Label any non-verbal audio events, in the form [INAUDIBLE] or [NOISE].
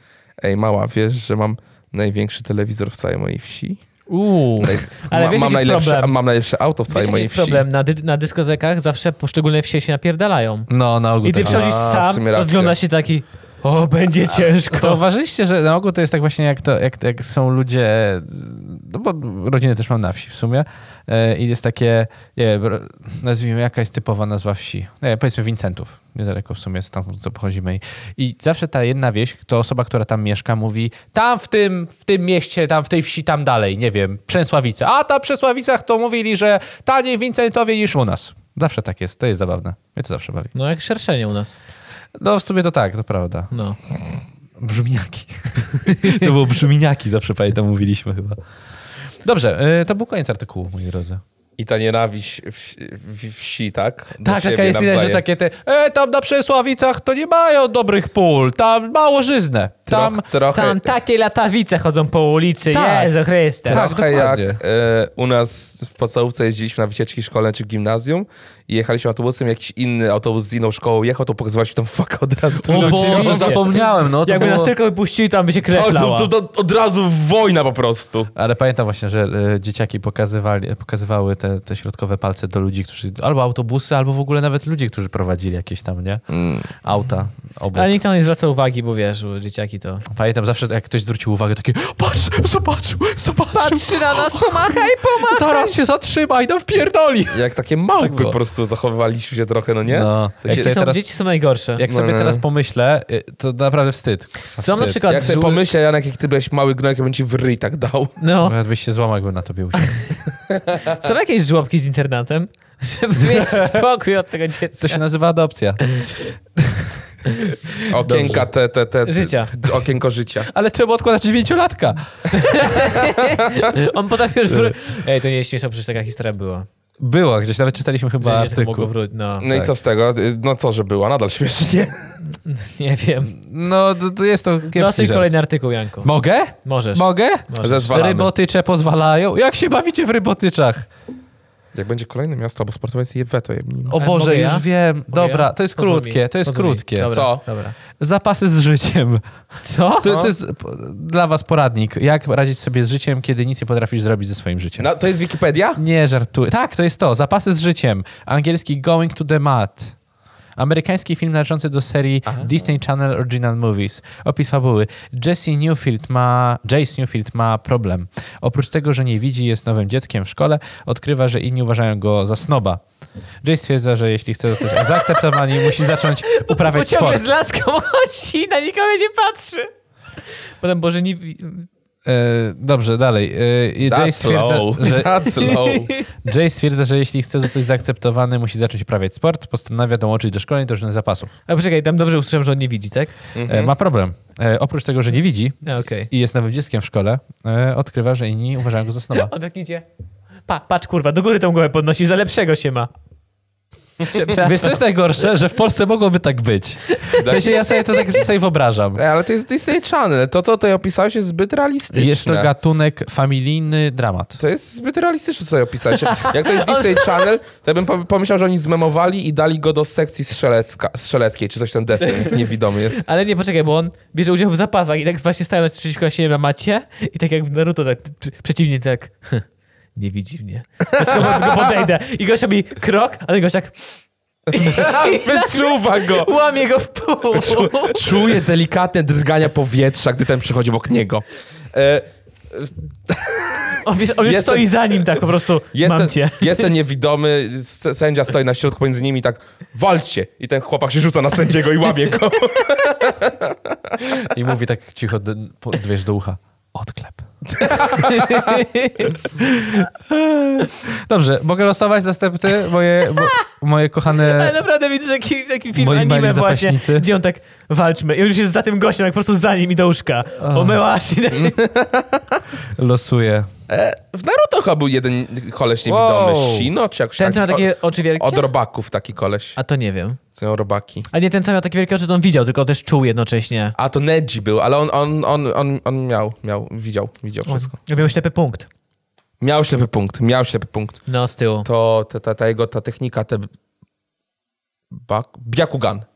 Ej mała, wiesz, że mam największy telewizor w całej mojej wsi? Uuu. Ale Ma- wiesz, mam, jaki jest najlepsze, problem? mam najlepsze auto w Wiesz, całej jaki mojej jest wsi. problem? Na, dy- na dyskotekach zawsze poszczególne wsie się napierdalają. No, na ogół I ty tak. przychodzisz A, w sam, sumie racja. rozglądasz się taki, o, będzie ciężko. No Zauważyliście, że na ogół to jest tak właśnie, jak, to, jak, jak są ludzie, no bo rodziny też mam na wsi w sumie, e, i jest takie, nie wiem, ro- nazwijmy, jaka jest typowa nazwa wsi? Nie, powiedzmy Wincentów, niedaleko w sumie, stamtąd co pochodzimy. I, I zawsze ta jedna wieś, to osoba, która tam mieszka, mówi, tam w tym, w tym mieście, tam w tej wsi, tam dalej, nie wiem, Przęsławice. A ta w Przęsławicach to mówili, że taniej Wincentowie niż u nas. Zawsze tak jest, to jest zabawne. Mnie to zawsze bawi. No jak szerszenie u nas. No w sumie to tak, to prawda. No. Brzminiaki. [LAUGHS] to było brzminiaki, zawsze pamiętam, mówiliśmy chyba. Dobrze, y, to był koniec artykułu, moi drodzy. I ta nienawiść w, w, wsi, tak? Do Tak, taka siebie jest idea, że nawzajem. takie te, e, tam na Przesławicach to nie mają dobrych pól, tam mało żyzne, tam... Troch, trochę, Tam takie latawice chodzą po ulicy, Tak. Jezu Chryste. Tak. trochę jak dokładnie. e, u nas w podstawówce jeździliśmy na wycieczki szkolne czy gimnazjum i jechaliśmy autobusem, jakiś inny autobus z inną szkołą jechał, to pokazywaliśmy tam fuck od razu. O Boże, ludzie. zapomniałem, no to Jakby było... nas tylko wypuścili, tam by się krew to, lała. to, to, to od razu wojna po prostu. Ale pamiętam właśnie, że y, dzieciaki pokazywali, pokazywały te, te środkowe palce do ludzi, którzy albo autobusy, albo w ogóle nawet ludzi, którzy prowadzili jakieś tam, nie? Auta obok. Ale nikt tam nie zwraca uwagi, bo wiesz, u dzieciaki to... Pamiętam zawsze, jak ktoś zwrócił uwagę, takie patrz, zobaczył, zobaczył. na nas, pomachaj, pomachaj. Zaraz się zatrzymaj, no wpierdoli. Jak takie małpy Tak było. po prostu zachowywaliśmy się trochę, no nie? No. Takie, Jak Są, sobie- teraz- Dzieci są najgorsze. Jak No, sobie no. teraz pomyślę, y, to naprawdę wstyd. Są na Wstyd. przykład... jak sobie żół- pomyślę, Janek, jak ty byłeś mały gnojek, ja bym ci w ryj tak [LAUGHS] dał. No, [LAUGHS] Nawet byś się złamał, jakby na tobie usiadł. są jakieś żłobki z internatem, [LAUGHS] żeby mieć spokój od tego dziecka. To się nazywa adopcja. Okienka te, te, te, te. Życia. Okienko życia. Ale czemu odkładać dziewięciolatka? On potrafi już... Wró- Ej, to nie jest śmieszne, przecież taka historia była. Było, gdzieś nawet czytaliśmy Że chyba dziecko mogło artykuł. wrócić, no. [LAUGHS] No i Tak. co z tego? No co, że była? Nadal [LAUGHS] śmiesznie. Nie wiem. No, to, to jest to kiepski Losuj żart. kolejny artykuł, Janku. Mogę? Możesz. Mogę? Możesz. Zezwalamy. E, Rybotycze pozwalają? Jak się bawicie w rybotyczach? Jak będzie kolejne miasto albo sportowiec, je weto jebnijmy. O E, Boże, mogę już ja? wiem. Dobra, to jest Pozwól mi, krótkie, to jest pozwól mi. krótkie. Dobra, Co? Dobra. Zapasy z życiem. Co? To, to jest p- dla was poradnik. Jak radzić sobie z życiem, kiedy nic nie potrafisz zrobić ze swoim życiem? No, to jest Wikipedia? Nie żartuję. Tak, to jest to. Zapasy z życiem. Angielski Going to the Mat. Amerykański film należący do serii Disney Channel Original Movies. Opis fabuły. Jesse Newfield ma, Jace Newfield ma problem. Oprócz tego, że nie widzi, jest nowym dzieckiem w szkole, odkrywa, że inni uważają go za snoba. Jace stwierdza, że jeśli chce zostać zaakceptowany, musi zacząć Bo uprawiać ciągle sport. z laską chodzi i na nikogo nie patrzy. Potem Boże nie... E, dobrze, dalej. E, Jace stwierdza, że [LAUGHS] That's low. Jay stwierdza, że jeśli chce zostać zaakceptowany, musi zacząć uprawiać sport. Postanawia dołączyć do szkoleń drużyny zapasów. A poczekaj, tam dobrze usłyszałem, że on nie widzi, tak? E, ma problem. E, oprócz tego, że nie widzi A, Okej. i jest nowym dzieckiem w szkole, e, odkrywa, że inni uważają go za snoba. On tak idzie. Pa, patrz kurwa, do góry tą głowę podnosi, za lepszego się ma. Przepraszam. Wiesz, co jest najgorsze? Że w Polsce mogłoby tak być. W sensie ja sobie to tak sobie wyobrażam. E, Ale to jest Disney Channel. To, co tutaj opisałeś, jest zbyt realistyczne. Jest to gatunek familijny dramat. To jest zbyt realistyczne, co [LAUGHS] opisałeś. Jak to jest Disney Channel, to ja bym pom- pomyślał, że oni zmemowali i dali go do sekcji strzelecka, strzeleckiej, czy coś ten [LAUGHS] deser niewidomy jest. Ale nie, poczekaj, bo on bierze udział w zapasach i tak właśnie stają przeciwko siebie na macie i tak jak w Naruto, tak przy- przeciwnie tak nie widzi mnie. Bez powodu tylko podejdę. I gościa mi krok, a ten gość tak Wyczuwa go! łamie go w [LAUGHS] pół. Czuje delikatne drgania powietrza, gdy ten przychodzi obok niego. E, On, wiesz, on już Jestem- stoi za nim tak po prostu, mam cię. [LAUGHS] jestem, [LAUGHS] jestem niewidomy, s- sędzia stoi na środku między nimi i tak walczcie. I ten chłopak się rzuca na sędziego i łamie go. [LAUGHS] I mówi tak cicho, do, po- wiesz, do ucha. Odklep. Dobrze, mogę losować następny? Moje, mo, moje kochane... Ale naprawdę widzę taki, taki film Moi anime mali właśnie, zapaśnicy. gdzie on tak walczmy i on już jest za tym gościem, jak po prostu za nim i do łóżka. Omyła się. [LAUGHS] Mm, tak, Losuję. E, w Naruto chyba był jeden koleś niewidomy, Wow. Shino, czy jakoś Ten, co ma tak. takie oczy wielkie? Od robaków taki koleś. A to nie wiem. Co miał robaki. A nie ten, co miał takie wielkie oczy, to on widział, tylko też czuł jednocześnie. A to Neji był, ale on, on, on, on, on miał, miał, widział, widział wszystko. Ja miał ślepy punkt. Miał ślepy punkt, miał ślepy punkt. No, z tyłu. To ta, ta, ta jego ta technika, te... Bak... Byakugan.